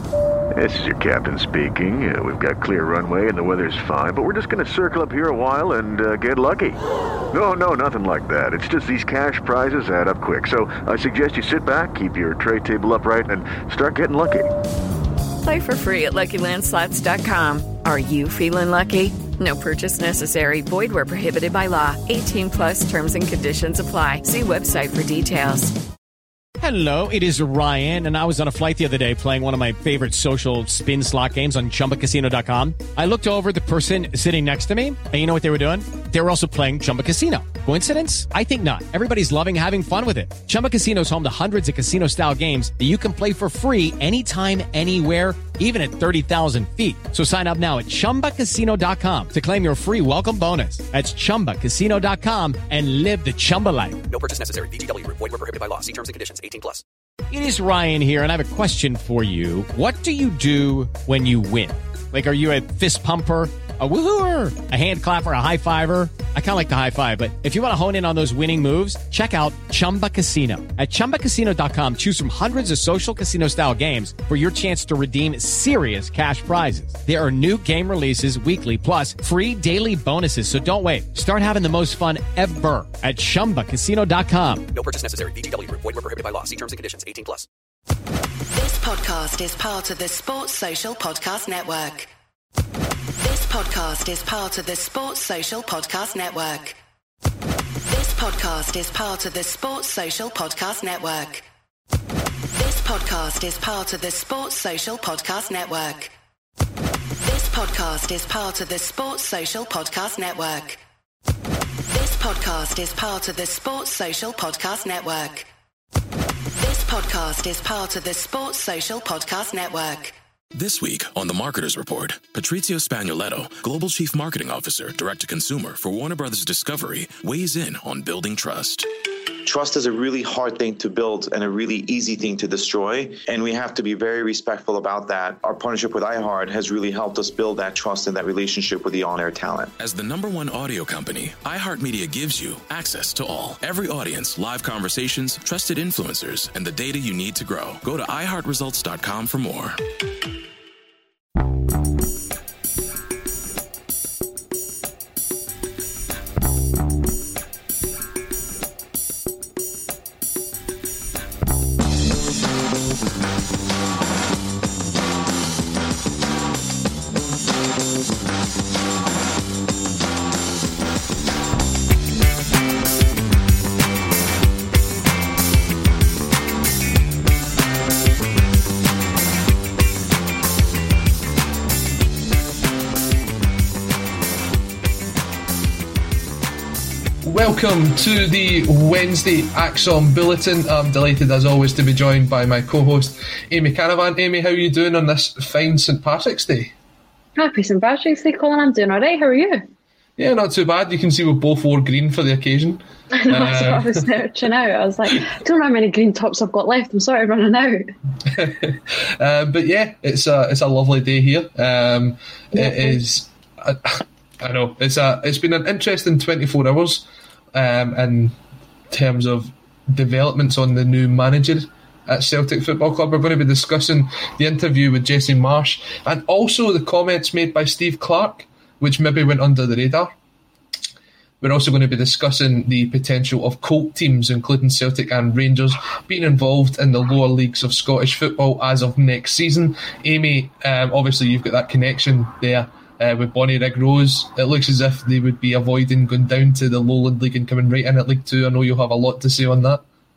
This is your captain speaking. Uh, we've got clear runway and the weather's fine, but we're just going to circle up here a while and uh, get lucky. No, no, nothing like that. It's just these cash prizes add up quick. So I suggest you sit back, keep your tray table upright, and start getting lucky. Play for free at LuckyLandSlots.com. Are you feeling lucky? No purchase necessary. Void where prohibited by law. 18 plus terms and conditions apply. See website for details. Hello, it is Ryan, and I was on a flight the other day playing one of my favorite social spin slot games on chumbacasino.com. I looked over the person sitting next to me, and you know what they were doing? They were also playing Chumba Casino. Coincidence? I think not. Everybody's loving having fun with it. Chumba Casino is home to hundreds of casino style games that you can play for free anytime, anywhere, even at 30,000 feet. So sign up now at chumbacasino.com to claim your free welcome bonus. That's chumbacasino.com and live the Chumba life. No purchase necessary. Group. Void prohibited by law. See terms and conditions. 18 plus. It is Ryan here, and I have a question for you. What do you do when you win? Like, are you a fist pumper? A woohooer, a hand clapper, a high fiver. I kind of like the high five, but if you want to hone in on those winning moves, check out Chumba Casino. At ChumbaCasino.com, choose from hundreds of social casino style games for your chance to redeem serious cash prizes. There are new game releases weekly, plus free daily bonuses. So don't wait. Start having the most fun ever at ChumbaCasino.com. No purchase necessary. VGW Group. Void were prohibited by law. See terms and conditions. 18 plus. This podcast is part of the Sports Social Podcast Network. This podcast is part of the Sports Social Podcast Network. This podcast is part of the Sports Social Podcast Network. This podcast is part of the Sports Social Podcast Network. This podcast is part of the Sports Social Podcast Network. This podcast is part of the Sports Social Podcast Network. This podcast is part of the Sports Social Podcast Network. This week on The Marketer's Report, Patrizio Spagnoletto, Global Chief Marketing Officer, Direct to Consumer for Warner Brothers Discovery, weighs in on building trust. Trust is a really hard thing to build and a really easy thing to destroy. And we have to be very respectful about that. Our partnership with iHeart has really helped us build that trust and that relationship with the on air talent. As the number one audio company, iHeartMedia gives you access to all. Every audience, live conversations, trusted influencers, and the data you need to grow. Go to iHeartResults.com for more. Welcome to the Wednesday ACSOM Bulletin. I'm delighted as always to be joined by my co-host Amy Canavan. Amy, how are you doing on this fine St Patrick's Day? Happy St Patrick's Day, Colin. I'm doing all right. How are you? Yeah, not too bad. You can see we both wore green for the occasion. I know, that's what I was searching out. I was like, I don't know how many green tops I've got left. I'm sort of running out. um, but yeah, it's a it's a lovely day here. Um, it is. I, I know it's a it's been an interesting 24 hours um, in terms of developments on the new manager at Celtic Football Club. We're going to be discussing the interview with Jesse Marsch and also the comments made by Steve Clarke, which maybe went under the radar. We're also going to be discussing the potential of colt teams, including Celtic and Rangers, being involved in the lower leagues of Scottish football as of next season. Amy, um, obviously, you've got that connection there uh, with Bonnyrigg Rose. It looks as if they would be avoiding going down to the Lowland League and coming right in at League Two. I know you'll have a lot to say on that.